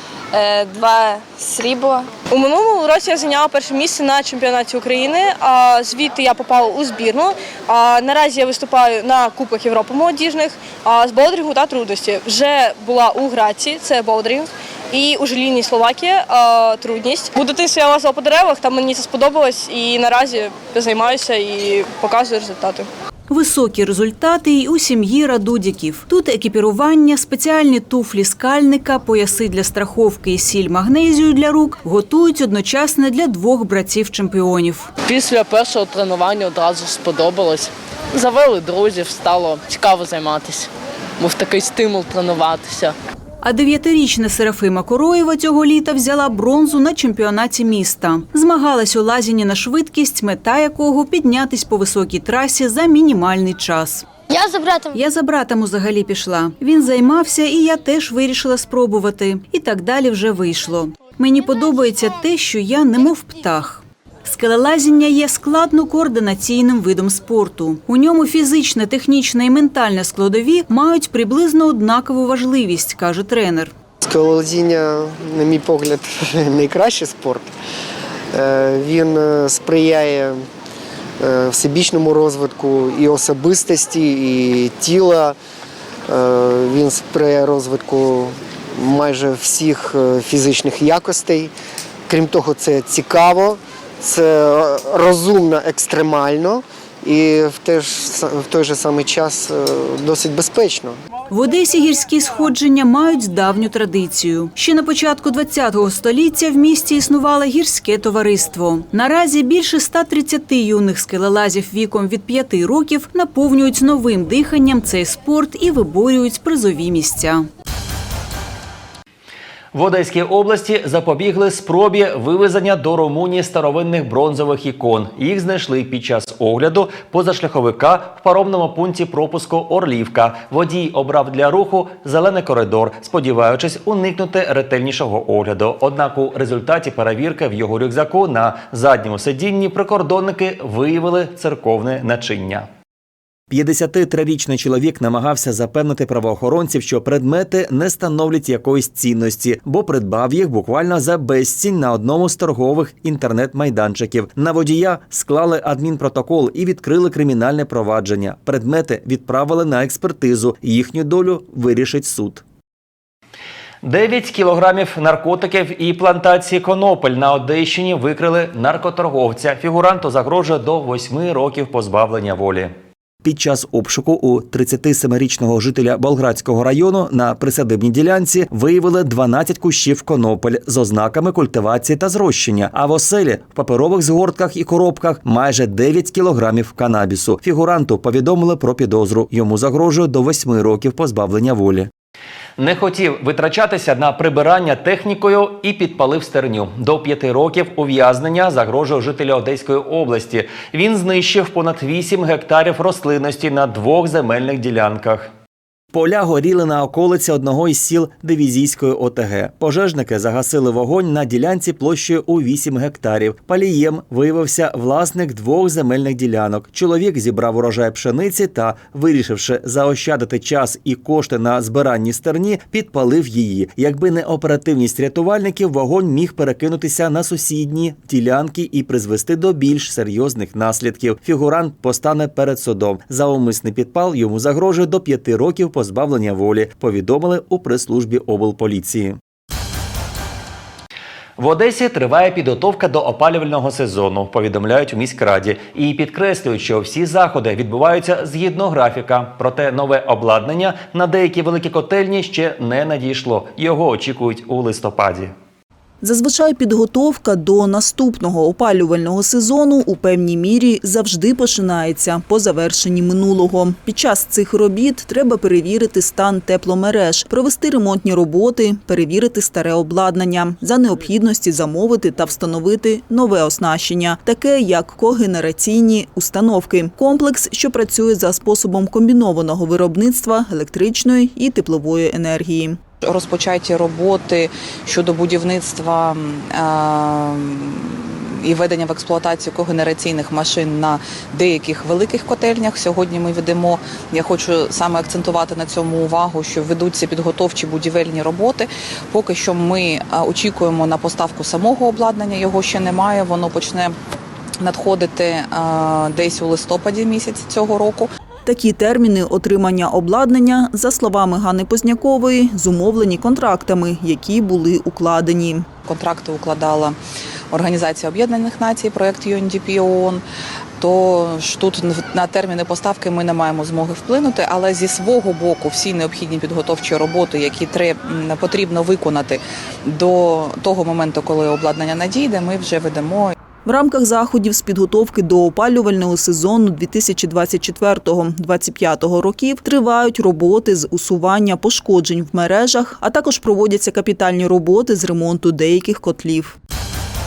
два срібла. У минулому році я зайняла перше місце на чемпіонаті України, а звідти я попала у збірну. А наразі я виступаю на Кубках Європи молодіжних, а з болдерінгу та трудності. Вже була у Граці, це болдерінг, і у Желіній Словакія а, трудність. У дитинстві я лазила по деревах, там мені це сподобалось, і наразі займаюся і показую результати. Високі результати й у сім'ї Радудіків. Тут екіпірування, спеціальні туфлі скальника, пояси для страховки і сіль магнезію для рук готують одночасно для двох братів-чемпіонів. Після першого тренування одразу сподобалось. Завели друзів, стало цікаво займатися. Був такий стимул тренуватися. А дев'ятирічна Серафима Короєва цього літа взяла бронзу на чемпіонаті міста. Змагалась у лазінні на швидкість, мета якого піднятись по високій трасі за мінімальний час. Я за братом. Я за братом взагалі пішла. Він займався, і я теж вирішила спробувати. І так далі вже вийшло. Мені подобається те, що я немов птах. Скелелазіння є складно координаційним видом спорту. У ньому фізична, технічна і ментальна складові мають приблизно однакову важливість, каже тренер. Скалолазіння, на мій погляд, найкращий спорт. Е, Він е, сприяє е, всебічному розвитку і особистості, і тіла. Він сприяє розвитку майже всіх фізичних якостей. Крім того, це цікаво, це розумно, екстремально і в, те ж, в той же самий час е, досить безпечно. В Одесі гірські сходження мають давню традицію. Ще на початку ХХ століття в місті існувало гірське товариство. Наразі більше 130 юних скелелазів віком від 5 років наповнюють новим диханням цей спорт і виборюють призові місця. В Одеській області запобігли спробі вивезення до Румунії старовинних бронзових ікон. Їх знайшли під час огляду позашляховика в паромному пункті пропуску Орлівка. Водій обрав для руху зелений коридор, сподіваючись уникнути ретельнішого огляду. Однак у результаті перевірки в його рюкзаку на задньому сидінні прикордонники виявили церковне начиння. 53-річний чоловік намагався запевнити правоохоронців, що предмети не становлять якоїсь цінності, бо придбав їх буквально за безцінь на одному з торгових інтернет-майданчиків. На водія склали адмінпротокол і відкрили кримінальне провадження. Предмети відправили на експертизу. Їхню долю вирішить суд. 9 кілограмів наркотиків і плантації конопель на Одещині викрили наркоторговця. Фігуранту загрожує до 8 років позбавлення волі. Під час обшуку у 37-річного жителя Болградського району на присадибній ділянці виявили 12 кущів конопель з ознаками культивації та зрощення. А в оселі в паперових згортках і коробках майже 9 кілограмів канабісу. Фігуранту повідомили про підозру. Йому загрожує до 8 років позбавлення волі. Не хотів витрачатися на прибирання технікою і підпалив стерню. До п'яти років ув'язнення загрожує жителя Одеської області. Він знищив понад 8 гектарів рослинності на двох земельних ділянках. Поля горіли на околиці одного із сіл дивізійської ОТГ. Пожежники загасили вогонь на ділянці площею у 8 гектарів. Палієм виявився власник двох земельних ділянок. Чоловік зібрав урожай пшениці та, вирішивши заощадити час і кошти на збиранні стерні, підпалив її. Якби не оперативність рятувальників, вогонь міг перекинутися на сусідні ділянки і призвести до більш серйозних наслідків. Фігурант постане перед судом. За умисний підпал йому загрожує до п'яти років позбавлення волі. Повідомили у прес-службі облполіції. В Одесі триває підготовка до опалювального сезону, повідомляють у міськраді, і підкреслюють, що всі заходи відбуваються згідно графіка. Проте нове обладнання на деякі великі котельні ще не надійшло. Його очікують у листопаді. Зазвичай підготовка до наступного опалювального сезону у певній мірі завжди починається по завершенні минулого. Під час цих робіт треба перевірити стан тепломереж, провести ремонтні роботи, перевірити старе обладнання, за необхідності замовити та встановити нове оснащення, таке як когенераційні установки. Комплекс, що працює за способом комбінованого виробництва електричної і теплової енергії. Розпочаті роботи щодо будівництва е, і введення в експлуатацію когенераційних машин на деяких великих котельнях. Сьогодні ми ведемо. Я хочу саме акцентувати на цьому увагу, що ведуться підготовчі будівельні роботи. Поки що ми е, очікуємо на поставку самого обладнання. Його ще немає. Воно почне надходити е, десь у листопаді місяці цього року. Такі терміни отримання обладнання, за словами Ганни Познякової, зумовлені контрактами, які були укладені. Контракти укладала Організація Об'єднаних Націй, проект UNDP ООН. Тож тут на терміни поставки ми не маємо змоги вплинути, але зі свого боку всі необхідні підготовчі роботи, які треб, потрібно виконати до того моменту, коли обладнання надійде, ми вже ведемо. В рамках заходів з підготовки до опалювального сезону 2024-2025 років тривають роботи з усування пошкоджень в мережах, а також проводяться капітальні роботи з ремонту деяких котлів.